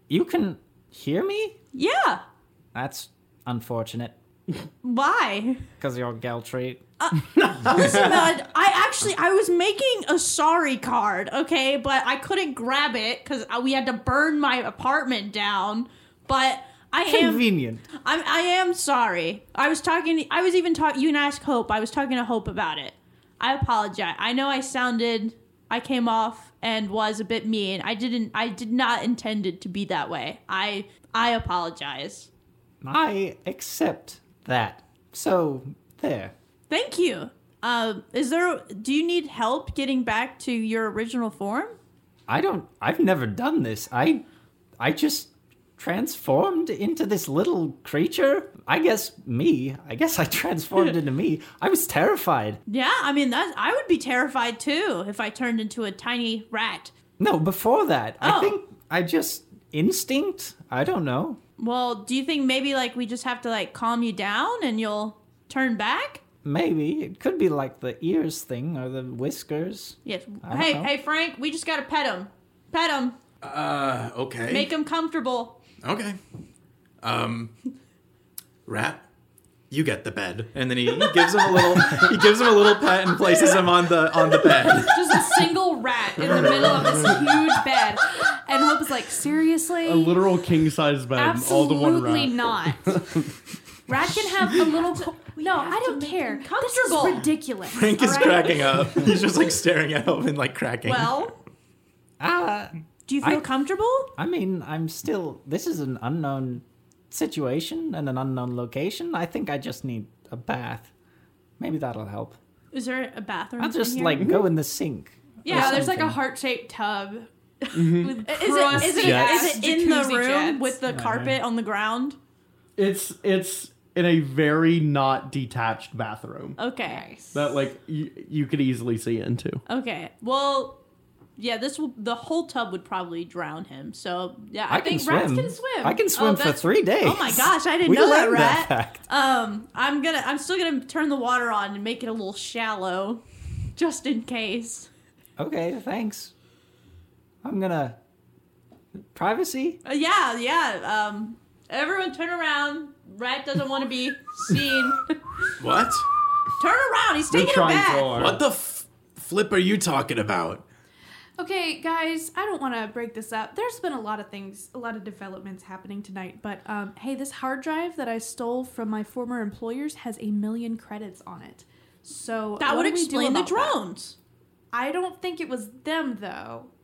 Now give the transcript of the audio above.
you can hear me? Yeah. That's unfortunate. Why? Because you're Geltry. Listen, man, I actually I was making a sorry card, okay, but I couldn't grab it because we had to burn my apartment down. But I am Convenient. I'm, I am sorry. I was talking. I was even talking. You and asked Hope. I was talking to Hope about it. I apologize. I know I sounded. I came off and was a bit mean. I didn't. I did not intend it to be that way. I I apologize. I accept that. So, there. Thank you. Um, is there? Do you need help getting back to your original form? I don't I've never done this. I I just transformed into this little creature. I guess me. I guess I transformed into me. I was terrified. Yeah. I mean, that I would be terrified too if I turned into a tiny rat. No, before that. Oh. I think I just instinct. I don't know. Well, do you think maybe like we just have to like calm you down and you'll turn back? Maybe it could be like the ears thing or the whiskers. Yes. I don't Hey, know. hey, Frank, we just gotta pet him. Pet him. Uh, okay. Make him comfortable. Okay. Um, rat, you get the bed, and then he, he gives him a little he gives him a little pet and places him on the on the bed. Just a single rat in the middle of this huge bed. And Hope is like, seriously? A literal king size bed, all the one rat. Absolutely not. Rat can have a little. Co- no, I don't care. This is comfortable. ridiculous. Frank is all right? cracking up. He's just like staring at him and like cracking. Well, Ah, do you feel I- comfortable? I mean, I'm still this is an unknown situation and an unknown location. I think I just need a bath. Maybe that'll help. Is there a bathroom? I'll just in here? Mm-hmm. like go in the sink. or Yeah, there's like a something. heart shaped tub. With Is it, is it, crusty-ass is it in the jacuzzi room jets. with the carpet on the ground? It's it's in a very not detached bathroom Okay. that like you, you could easily see into. Okay. Well, yeah, this will the whole tub would probably drown him. So yeah, I, I can think rats swim. can swim. Oh, I can swim for that's- three days. Oh my gosh, I didn't We know that learned rat. that fact. Um, I'm gonna I'm still gonna turn the water on and make it a little shallow, just in case. Okay, thanks. I'm gonna privacy. Uh, yeah, yeah. Um, everyone turn around. Rat doesn't want to be seen. what? turn around. He's They're taking a trying so bath. hard. What the f- flip are you talking about? Okay, guys, I don't want to break this up. There's been a lot of things, a lot of developments happening tonight, but um, hey, this hard drive that I stole from my former employers has a million credits on it. So That what would do we do explain the about that? drones. I don't think it was them though.